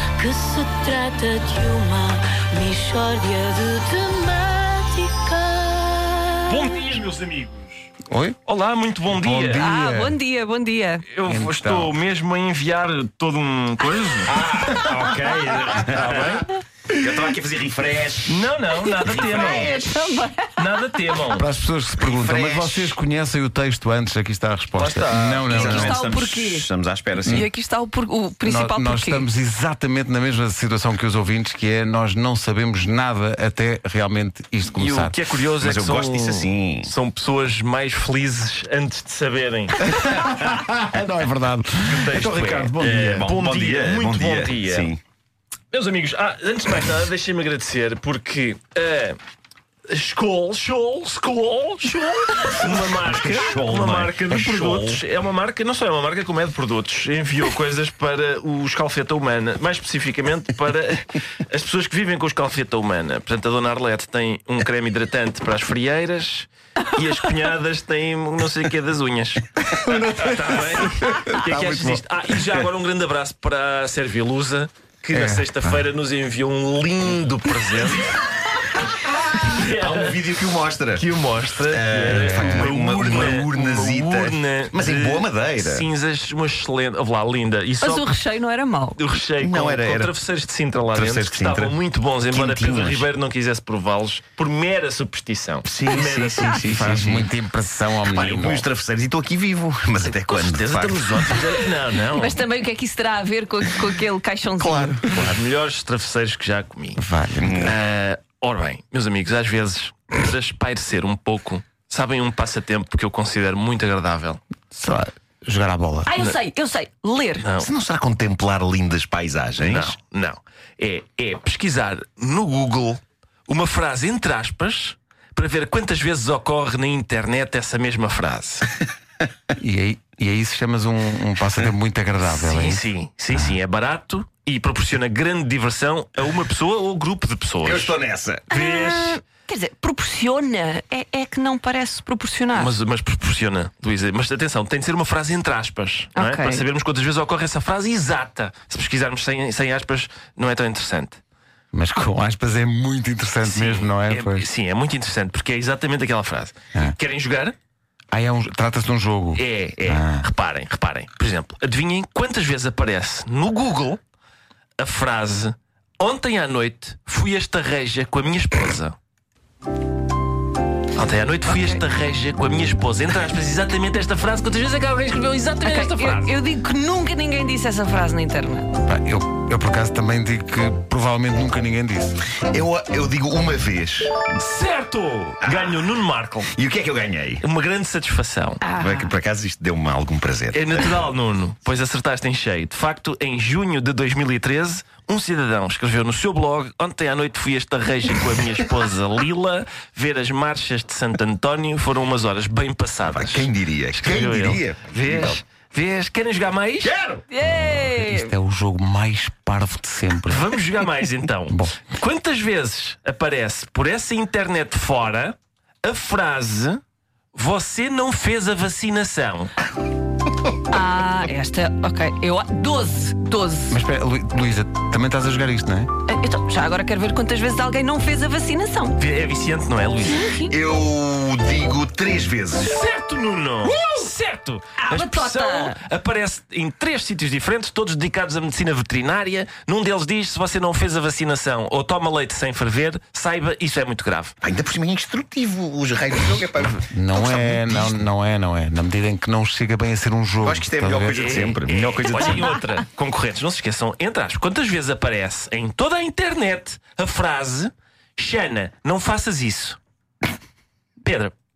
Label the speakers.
Speaker 1: que se trata de uma michórdia de temáticas.
Speaker 2: Bom dia, meus amigos.
Speaker 3: Oi?
Speaker 2: Olá, muito bom,
Speaker 3: Bom
Speaker 2: dia.
Speaker 3: dia.
Speaker 4: Ah, bom dia, bom dia.
Speaker 2: Eu
Speaker 3: Então.
Speaker 2: estou mesmo a enviar todo um coisa. Ah,
Speaker 5: Ok, está bem. Eu estava aqui a fazer refresh.
Speaker 2: Não, não, nada temam. Nada temam.
Speaker 3: Para as pessoas que se perguntam, mas vocês conhecem o texto antes? Aqui está a resposta.
Speaker 2: Lá está.
Speaker 3: Não, não,
Speaker 4: Aqui
Speaker 3: não.
Speaker 4: está o
Speaker 5: estamos,
Speaker 4: porquê.
Speaker 5: estamos à espera,
Speaker 4: E
Speaker 5: sim.
Speaker 4: aqui está o, por- o
Speaker 3: Nó-
Speaker 4: principal
Speaker 3: Nós,
Speaker 4: porquê.
Speaker 3: estamos exatamente na mesma situação que os ouvintes, que é nós não sabemos nada até realmente isto
Speaker 2: E
Speaker 3: começar.
Speaker 2: o que é curioso
Speaker 5: Mas
Speaker 2: é
Speaker 5: eu
Speaker 2: que são,
Speaker 5: gosto disso assim.
Speaker 2: são pessoas mais felizes antes de saberem.
Speaker 3: Não é verdade. Então,
Speaker 2: é-
Speaker 3: Ricardo, bom
Speaker 5: É,
Speaker 3: dia.
Speaker 2: Bom dia, muito bom dia.
Speaker 5: Sim.
Speaker 2: Meus amigos, ah, antes de mais nada, deixem-me agradecer porque eh, a Skoll, Skoll, Skoll, Skoll, uma marca,
Speaker 5: Skoll,
Speaker 2: uma
Speaker 5: não é?
Speaker 2: marca
Speaker 5: É
Speaker 2: de
Speaker 5: Skoll.
Speaker 2: produtos, é uma marca, não só é uma marca, como é de produtos, enviou coisas para o Escalfeta Humana, mais especificamente para as pessoas que vivem com o Escalfeta Humana. Portanto, a Dona Arlete tem um creme hidratante para as frieiras e as cunhadas têm um não sei o que das unhas. Está
Speaker 5: Tá
Speaker 2: bem? O que é que achas disto? Ah, e já agora um grande abraço para a Servilusa, que
Speaker 5: É,
Speaker 2: na sexta-feira nos enviou um lindo presente
Speaker 5: Há um vídeo que o mostra.
Speaker 2: que o mostra.
Speaker 5: É, de facto, uma- uma- uma urnazita.
Speaker 2: uma urna
Speaker 5: Mas em
Speaker 2: de
Speaker 5: boa madeira.
Speaker 2: Cinzas, uma excelente. Ouve lá, linda. E só
Speaker 4: Mas o recheio não era mau.
Speaker 2: o recheio
Speaker 5: Não,
Speaker 2: com,
Speaker 5: era-
Speaker 2: com
Speaker 5: era-
Speaker 2: travesseiros de Sintra lá dentro,
Speaker 5: Travesseiros
Speaker 2: que
Speaker 5: de Sintra.
Speaker 2: estavam muito bons, embora Pedro
Speaker 5: Quentinhos.
Speaker 2: Ribeiro não quisesse prová-los, por mera superstição.
Speaker 5: Sim, sim, sim, sim,
Speaker 3: Faz
Speaker 5: sim, sim.
Speaker 3: muita impressão ao
Speaker 5: Pá, eu
Speaker 3: menino.
Speaker 5: pus os travesseiros e estou aqui vivo. Mas até
Speaker 2: Com
Speaker 5: quando? de
Speaker 2: certeza
Speaker 5: facto?
Speaker 2: estamos ótimos. Não, não.
Speaker 4: Mas também o que é que isso terá a ver com, com aquele caixãozinho? Claro.
Speaker 2: Os melhores travesseiros que já comi.
Speaker 3: Vale.
Speaker 2: Ah, ora bem, meus amigos, às vezes, para espairecer um pouco, sabem um passatempo que eu considero muito agradável.
Speaker 3: Só jogar à bola.
Speaker 4: Ah, eu sei, eu sei. Ler.
Speaker 2: Não.
Speaker 5: Se não será contemplar lindas paisagens?
Speaker 2: Não, não. É, é pesquisar no Google uma frase entre aspas para ver quantas vezes ocorre na internet essa mesma frase.
Speaker 3: E aí, e aí se chamas um, um passatempo muito agradável.
Speaker 2: sim,
Speaker 3: hein?
Speaker 2: sim, sim, sim. É barato e proporciona grande diversão a uma pessoa ou grupo de pessoas.
Speaker 5: Eu estou nessa.
Speaker 2: Vês?
Speaker 4: Ah, Quer dizer, proporciona. É, é que não parece
Speaker 3: Ah.
Speaker 4: proporcionar.
Speaker 2: Mas, mas proporciona, Luísa. Mas atenção, tem de ser uma frase entre aspas, não é?
Speaker 4: Ok.
Speaker 2: Para sabermos quantas vezes ocorre essa frase exata. Se pesquisarmos sem, sem aspas, não é tão interessante.
Speaker 3: Mas com aspas é muito interessante mesmo, não é? Pois. É.
Speaker 2: Sim, é muito interessante, porque é exatamente aquela frase. Querem jogar?
Speaker 3: Ah, é um, trata-se de um jogo.
Speaker 2: É, é.
Speaker 3: Ah.
Speaker 2: Reparem, reparem. Por exemplo, adivinhem quantas vezes aparece no Google a frase Ontem à noite fui a esta reja com a minha esposa. Ontem à noite fui a esta reja com a minha esposa. Entre aspas, exatamente esta frase. Quantas vezes é que alguém escreveu exatamente
Speaker 4: Ok,
Speaker 2: esta
Speaker 4: eu,
Speaker 2: frase?
Speaker 4: eu digo que nunca ninguém disse essa frase na internet.
Speaker 3: Pá, eu, eu por acaso também digo que provavelmente nunca ninguém disse.
Speaker 5: Eu, eu digo uma vez.
Speaker 2: Certo! Ganho o Nuno Marco.
Speaker 5: E o que é que eu ganhei?
Speaker 2: Uma grande satisfação.
Speaker 5: Por- Por acaso isto deu-me algum prazer.
Speaker 2: É natural, Nuno, pois acertaste em cheio. De facto, em junho de 2013, um cidadão escreveu no seu blog: Ontem à noite fui a esta reja com a minha esposa Lila ver as marchas de Santo António. Foram umas horas bem passadas.
Speaker 5: Quem diria? Quem
Speaker 2: Escreveu ele.
Speaker 5: diria? Então.
Speaker 2: Vês? Vês? Querem jogar mais?
Speaker 5: Quero!
Speaker 4: Ei!
Speaker 3: Isto é o jogo mais parvo de sempre.
Speaker 2: Vamos jogar mais então. Quantas vezes aparece por essa internet fora a frase Você não fez a vacinação?
Speaker 4: Ah, esta, ok. Eu, 12, 12.
Speaker 3: Mas espera, Lu- Luísa, também estás a jogar isto, não é?
Speaker 4: Ah, Então, já agora quero ver quantas vezes alguém não fez a vacinação.
Speaker 2: É viciante, não é, Luís?
Speaker 5: Eu digo três vezes.
Speaker 2: Certo, Nuno! Certo!
Speaker 4: Ah,
Speaker 2: a
Speaker 4: batota!
Speaker 2: expressão aparece em três sítios diferentes, todos dedicados à medicina veterinária. Num deles diz: se você não fez a vacinação ou toma leite sem ferver, saiba, isso é muito grave.
Speaker 5: Ainda por cima é instrutivo. Os raios do jogo é para.
Speaker 3: Não
Speaker 5: Estou a
Speaker 3: é,
Speaker 5: gostar muito
Speaker 3: não,
Speaker 5: disto.
Speaker 3: não é, não é. Na medida em que não chega bem a ser um jogo.
Speaker 5: Eu acho que isto é a
Speaker 3: estás
Speaker 5: melhor
Speaker 3: ver?
Speaker 5: coisa de sempre. Melhor coisa de
Speaker 2: Olha, e
Speaker 5: sempre.
Speaker 2: outra, concorrentes, não se esqueçam, entre aspas, quantas vezes aparece em toda a internet a frase Xana, não faças isso? Pedro,